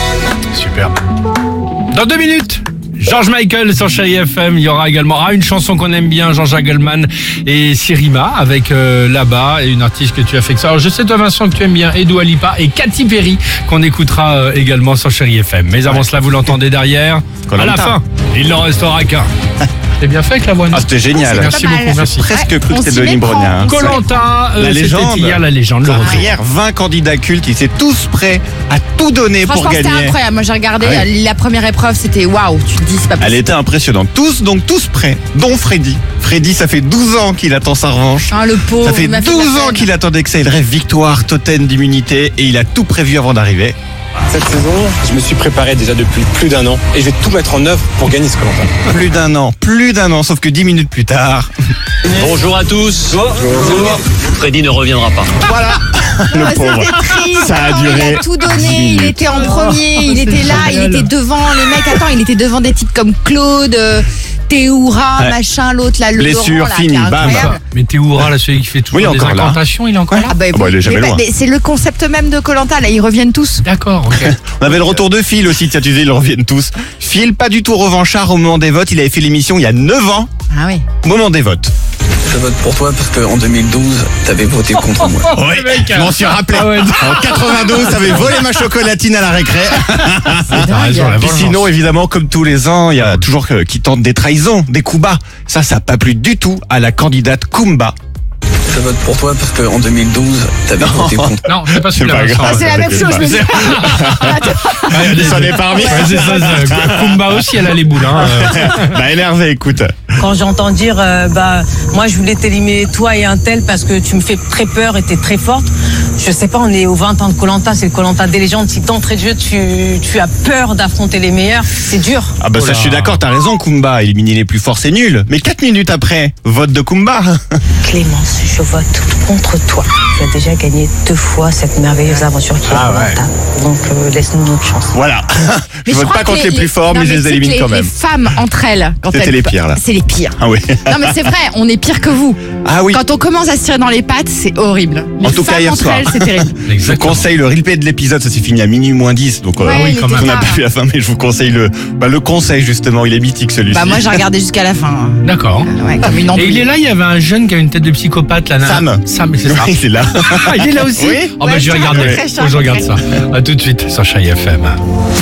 Super. Dans deux minutes George Michael sur Chéri FM, il y aura également ah, une chanson qu'on aime bien, Jean-Jacques Goldman et Sirima avec euh, là-bas et une artiste que tu as fait que ça. Alors je sais toi Vincent que tu aimes bien Edou Alipa et Katy Perry qu'on écoutera euh, également sur Chéri FM. Mais avant cela, vous l'entendez derrière. À la Koh-Lanta. fin, il n'en restera qu'un. C'est bien fait avec la voix. non Ah, c'était génial. Merci pas mal. beaucoup, merci. Presque Ouais, cru on que c'était s'y Denis méprend. Brogna. hein. Colanta, euh, La légende. c'était hier la légende. le retour. Hier, 20 candidats cultes, ils étaient tous prêts à tout donner pour Franchement, c'était gagner. incroyable. Moi, j'ai regardé Ah euh, la première épreuve, c'était waouh, tu te dis, c'est pas Elle possible. était impressionnante. Tous, donc tous prêts, dont Freddy. Freddy, ça fait 12 ans qu'il attend sa revanche. Hein, le pauvre. Ça fait il m'a 12 de la ans peine. qu'il attendait que ça ait le rêve victoire, totem d'immunité, et il a tout prévu avant d'arriver. Cette saison, je me suis préparé déjà depuis plus d'un an et je vais tout mettre en œuvre pour gagner ce Colanta. Plus d'un an, plus d'un an, sauf que 10 minutes plus tard, Bonjour à tous. Freddy ne reviendra pas. le Ah, pauvre. c'était triste. Ça a Oh, duré Il a tout 10 donné. minutes. Il était en premier. il était là. Il génial. était devant les mecs. Attends, il était devant des titres comme Claude, euh, Théoura, Ouais. machin, l'autre là, le Blessure, Laurent, là, qui est fini, bam. incroyable. Mais Théoura, là, celui qui fait Oui, toujours des encore là. incantations, il est encore là. Ah bah, bah, il est mais jamais bah, loin. mais c'est le concept même de Colanta. Là, ils reviennent tous. D'accord, ok. On avait le retour de Phil aussi, tiens, tu disais, ils reviennent tous. Phil, pas du tout revanchard au moment des votes. Il avait fait l'émission il y a 9 ans, Ah oui. moment des votes. Je vote pour toi parce qu'en 2012, t'avais voté contre moi. Oui, le mec, hein. je m'en suis rappelé. Ah ouais. En 92, t'avais volé ma chocolatine à la récré. T'as raison, Ah, la Puis vengeance. sinon, évidemment, comme tous les ans, il y a toujours que- qui tentent des trahisons, des coups bas. Ça, ça n'a pas plu du tout à la candidate Kumba. Je vote pour toi parce qu'en 2012, t'avais voté contre Non, c'est pas celui-là. pas Vincent. grave. Ah, c'est la même t'inquiète chose. pas. Je me dis, Ça n'est parmi. Ouais, c'est ça, c'est- Kumba aussi, elle a les boules. Hein. euh. Bah, énervé, écoute. quand j'entends dire euh, bah moi je voulais t'éliminer toi et un tel parce que tu me fais très peur et t'es très forte. Je sais pas, on est aux 20 ans de Colanta, c'est le Colanta des légendes. Si d'entrée de jeu tu, tu as peur d'affronter les meilleurs, c'est dur. Ah, bah, Oh ça, là. je suis d'accord, t'as raison, Kumba. Éliminer les plus forts, c'est nul. Mais 4 minutes après, vote de Kumba. Clémence, je vote contre toi. Tu as déjà gagné deux fois cette merveilleuse aventure qui est Colanta. Donc euh, laisse-nous notre chance. Voilà. je Mais vote crois pas que contre les plus forts, non, mais je tu les sais que élimine quand même. Les femmes entre elles. quand C'était elles- les pires, là. C'est les pires. Ah oui. Non mais c'est vrai, on est pire que vous. Ah oui. Quand on commence à se tirer dans les pattes, c'est horrible. Les En tout cas, femmes hier entre soir. elles, c'est terrible. Je vous Euh, Exactement. conseille le replay de l'épisode, ça s'est fini à minuit moins 10, donc euh, Ouais, oui, il quand était même. on n'a tard. pas vu la fin, mais je vous conseille le, bah, le conseil justement, il est mythique celui-ci. Bah moi j'ai regardé jusqu'à la fin. hein. D'accord. Ouais, comme une Et il est là, il y avait un jeune qui a une tête de psychopathe, là. là. Sam. Ah, Sam, c'est ça. Oui, c'est là. Ah, il est là aussi Oui. Oh, bah, Ouais, je vais je te regarder. raconterai, je te Faut que Je regarde ça. À tout de suite sur Chéri FM. Alex